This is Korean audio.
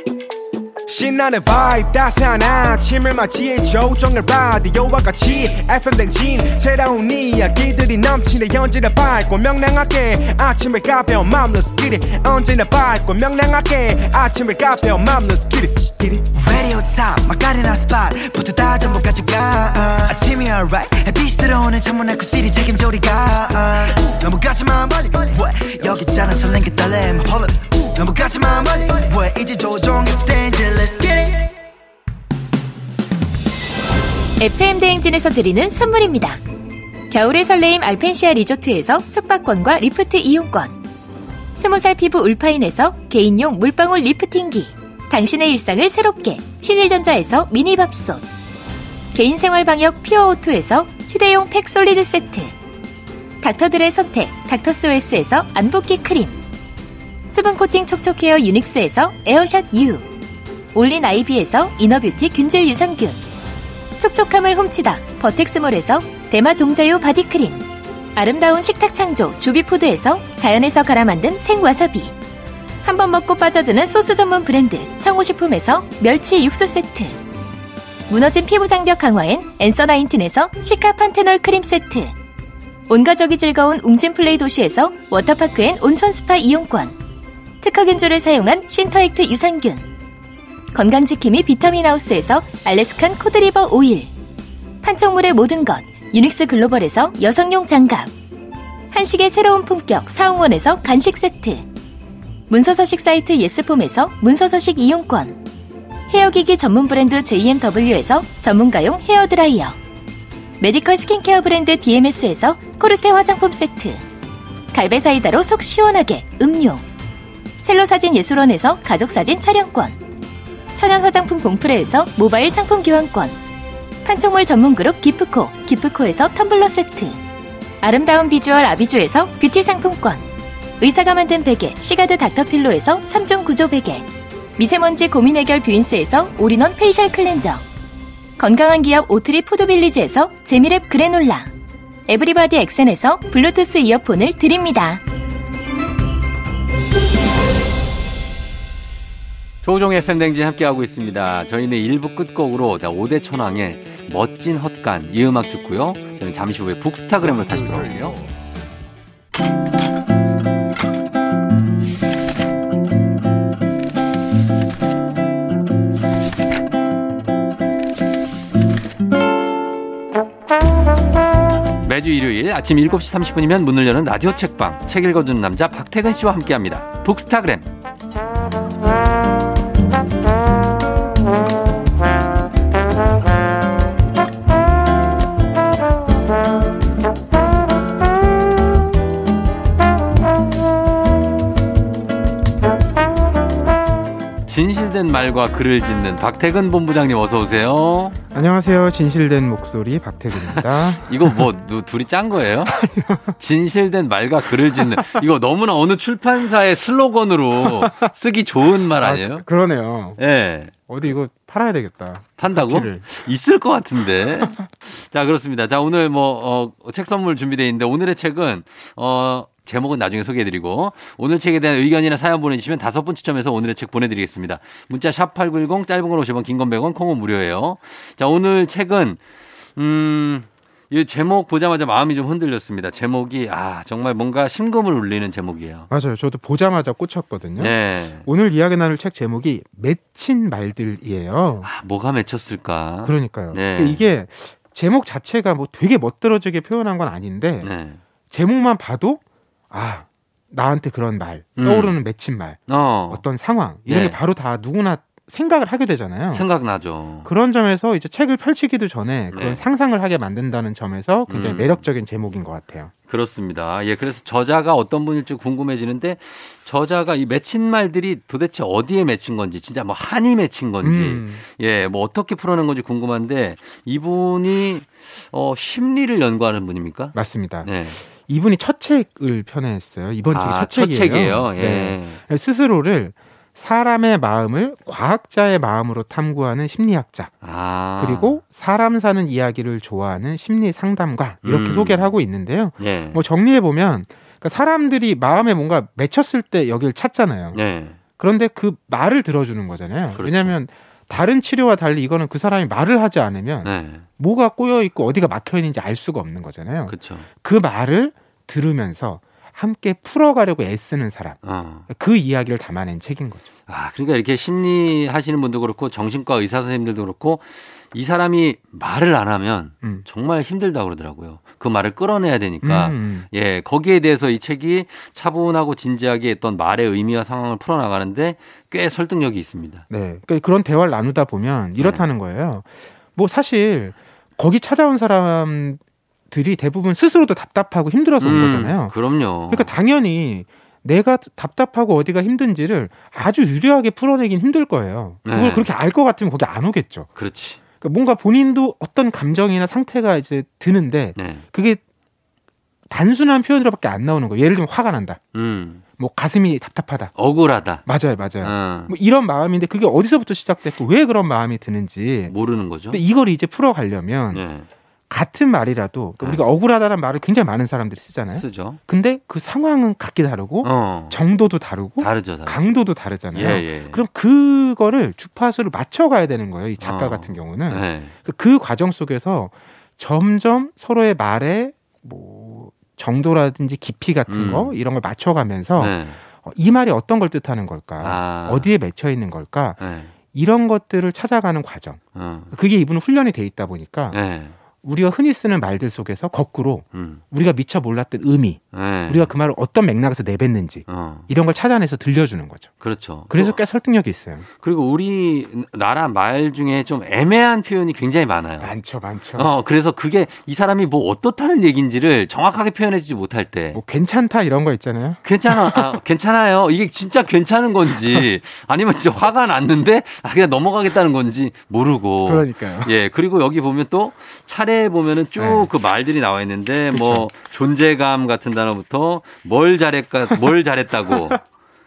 신나는 vibe 따스한 아침을 맞이해 조종의 라디오와 같이 FM 댕진. 새로운 이야기들이 넘치네. 언제나 밝고 명랑하게 아침을 가벼운 마음으로 스키리 언제나 밝고 명랑하게 아침을 가벼운 마음으로 스키리 Radio top 막간이나 스팟 부터 다 전부 가져가. 아침이 alright. 햇빛이 들어오는 창문에 굽들이 책임져 우리가. 너무 가지마 멀리 여기 있잖아 설렌 게 떨림 Hold up 너무 가지 마 멀리 왜 이제 스탠드 Let's get it FM 대행진에서 드리는 선물입니다. 겨울의 설레임 알펜시아 리조트에서 숙박권과 리프트 이용권. 스무 살 피부 울파인에서 개인용 물방울 리프팅기. 당신의 일상을 새롭게 신일전자에서 미니밥솥. 개인생활 방역 퓨어오투에서 휴대용 팩 솔리드 세트. 닥터들의 선택 닥터스웰스에서 안붓기 크림. 수분 코팅 촉촉헤어 유닉스에서 에어샷 U. 올린 아이비에서 이너뷰티 균질 유산균. 촉촉함을 훔치다 버텍스몰에서 대마 종자유 바디크림 아름다운 식탁 창조 주비푸드에서 자연에서 갈아 만든 생와사비 한 번 먹고 빠져드는 소스 전문 브랜드 청호식품에서 멸치 육수 세트 무너진 피부 장벽 강화엔 엔서 나인틴에서 시카판테놀 크림 세트 온가족이 즐거운 웅진 플레이 도시에서 워터파크엔 온천 스파 이용권 특허균조를 사용한 신터액트 유산균. 건강지킴이 비타민하우스에서 알래스칸 코드리버 오일. 판촉물의 모든 것 유닉스 글로벌에서 여성용 장갑. 한식의 새로운 품격 사홍원에서 간식 세트. 문서서식 사이트 예스폼에서 문서서식 이용권. 헤어기기 전문 브랜드 JMW에서 전문가용 헤어드라이어. 메디컬 스킨케어 브랜드 DMS에서 코르테 화장품 세트. 갈베사이다로 속 시원하게 음료 첼로 사진 예술원에서 가족사진 촬영권 천연 화장품 봉프레에서 모바일 상품 교환권 판촉물 전문 그룹 기프코 기프코에서 텀블러 세트 아름다운 비주얼 아비주에서 뷰티 상품권 의사가 만든 베개 시가드 닥터필로에서 3종 구조 베개 미세먼지 고민 해결 뷰인스에서 올인원 페이셜 클렌저 건강한 기업 오트리 푸드빌리지에서 재미랩 그래놀라 에브리바디 엑센에서 블루투스 이어폰을 드립니다. 조종의 팬댕진 함께하고 있습니다. 저희는 1부 끝곡으로 5대 천왕의 멋진 헛간 이 음악 듣고요. 저는 잠시 후에 북스타그램으로 다시 돌아올게요. 매주 일요일 아침 7시 30분이면 문을 여는 라디오 책방 책 읽어주는 남자 박태근 씨와 함께합니다. 북스타그램 진실된 말과 글을 짓는 박태근 본부장님 어서 오세요. 안녕하세요. 진실된 목소리 박태근입니다. 이거 뭐 누, 둘이 짠 거예요? 진실된 말과 글을 짓는 이거 너무나 어느 출판사의 슬로건으로 쓰기 좋은 말 아니에요? 아, 그러네요. 예. 네. 어디 이거 팔아야 되겠다. 판다고? 커피를. 있을 것 같은데. 자, 그렇습니다. 자, 오늘 뭐, 어, 책 선물 준비되어 있는데 오늘의 책은, 어, 제목은 나중에 소개해드리고 오늘 책에 대한 의견이나 사연 보내주시면 다섯 분 추첨해서 오늘의 책 보내드리겠습니다. 문자 샵 8910 짧은 걸 50원 긴 건 100원 콩은 무료예요. 자 오늘 책은 음... 이 제목 보자마자 마음이 좀 흔들렸습니다. 제목이 아 정말 뭔가 심금을 울리는 제목이에요. 맞아요. 저도 보자마자 꽂혔거든요. 네. 오늘 이야기 나눌 책 제목이 맺힌 말들이에요. 아, 뭐가 맺혔을까? 그러니까요. 네. 이게 제목 자체가 뭐 되게 멋들어지게 표현한 건 아닌데 네. 제목만 봐도 아 나한테 그런 말 음. 떠오르는 맺힌 말 어. 어떤 상황 이런 네. 게 바로 다 누구나 생각을 하게 되잖아요. 생각나죠. 그런 점에서 이제 책을 펼치기도 전에 그런 네. 상상을 하게 만든다는 점에서 굉장히 음. 매력적인 제목인 것 같아요. 그렇습니다. 예, 그래서 저자가 어떤 분일지 궁금해지는데 저자가 이 맺힌 말들이 도대체 어디에 맺힌 건지 진짜 뭐 한이 맺힌 건지 음. 예, 뭐 어떻게 풀어낸 건지 궁금한데 이분이 어 심리를 연구하는 분입니까? 맞습니다. 네. 이분이 첫 책을 펴냈어요. 이번 책이 아, 첫첫 책이에요. 책이에요. 네. 예. 스스로를 사람의 마음을 과학자의 마음으로 탐구하는 심리학자 아. 그리고 사람 사는 이야기를 좋아하는 심리 상담가 이렇게 음. 소개를 하고 있는데요. 예. 뭐 정리해 보면 그러니까 사람들이 마음에 뭔가 맺혔을 때 여길 찾잖아요. 네. 그런데 그 말을 들어주는 거잖아요. 그렇죠. 왜냐하면 다른 치료와 달리 이거는 그 사람이 말을 하지 않으면 네. 뭐가 꼬여 있고 어디가 막혀 있는지 알 수가 없는 거잖아요. 그렇죠. 그 말을 들으면서 함께 풀어가려고 애쓰는 사람. 어. 그 이야기를 담아낸 책인 거죠. 아, 그러니까 이렇게 심리 하시는 분도 그렇고 정신과 의사 선생님들도 그렇고 이 사람이 말을 안 하면 음. 정말 힘들다 그러더라고요. 그 말을 끌어내야 되니까. 음, 예, 거기에 대해서 이 책이 차분하고 진지하게 어떤 말의 의미와 상황을 풀어나가는데 꽤 설득력이 있습니다. 네. 그러니까 그런 대화를 나누다 보면 이렇다는 거예요. 뭐 사실 거기 찾아온 사람들이 대부분 스스로도 답답하고 힘들어서 온 음, 거잖아요. 그럼요. 그러니까 당연히 내가 답답하고 어디가 힘든지를 아주 유려하게 풀어내긴 힘들 거예요. 그걸 네. 그렇게 알 것 같으면 거기 안 오겠죠. 그렇지. 그러니까 뭔가 본인도 어떤 감정이나 상태가 이제 드는데 네. 그게 단순한 표현으로밖에 안 나오는 거예요. 예를 들면 화가 난다. 음. 뭐 가슴이 답답하다. 억울하다. 맞아요, 맞아요. 어, 뭐 이런 마음인데 그게 어디서부터 시작됐고 왜 그런 마음이 드는지. 모르는 거죠. 근데 이걸 이제 풀어가려면 네. 같은 말이라도 그러니까 네. 우리가 억울하다는 말을 굉장히 많은 사람들이 쓰잖아요. 쓰죠. 근데 그 상황은 각기 다르고 어. 정도도 다르고 다르죠, 다르죠. 강도도 다르잖아요. 예, 예. 그럼 그거를 주파수를 맞춰가야 되는 거예요. 이 작가 어. 같은 경우는 네. 그- 그 과정 속에서 점점 서로의 말에 뭐 정도라든지 깊이 같은 음. 거 이런 걸 맞춰가면서 네. 어, 이 말이 어떤 걸 뜻하는 걸까, 아. 어디에 맺혀 있는 걸까 네. 이런 것들을 찾아가는 과정. 어. 그게 이분은 훈련이 돼 있다 보니까 네. 우리가 흔히 쓰는 말들 속에서 거꾸로 음. 우리가 미처 몰랐던 의미, 네. 우리가 그 말을 어떤 맥락에서 내뱉는지 어. 이런 걸 찾아내서 들려주는 거죠. 그렇죠. 그래서 또- 꽤 설득력이 있어요. 그리고 우리 나라 말 중에 좀 애매한 표현이 굉장히 많아요. 많죠, 많죠. 어, 그래서 그게 이 사람이 뭐 어떻다는 얘기인지를 정확하게 표현해주지 못할 때. 뭐 괜찮다 이런 거 있잖아요. 괜찮아, 아, 괜찮아요. 이게 진짜 괜찮은 건지 아니면 진짜 화가 났는데 아, 그냥 넘어가겠다는 건지 모르고. 그러니까요. 예, 그리고 여기 보면 또 차례에 보면은 쭉 네. 그 말들이 나와 있는데 그쵸. 뭐 존재감 같은 단어부터 뭘 잘했까, 뭘 잘했다고.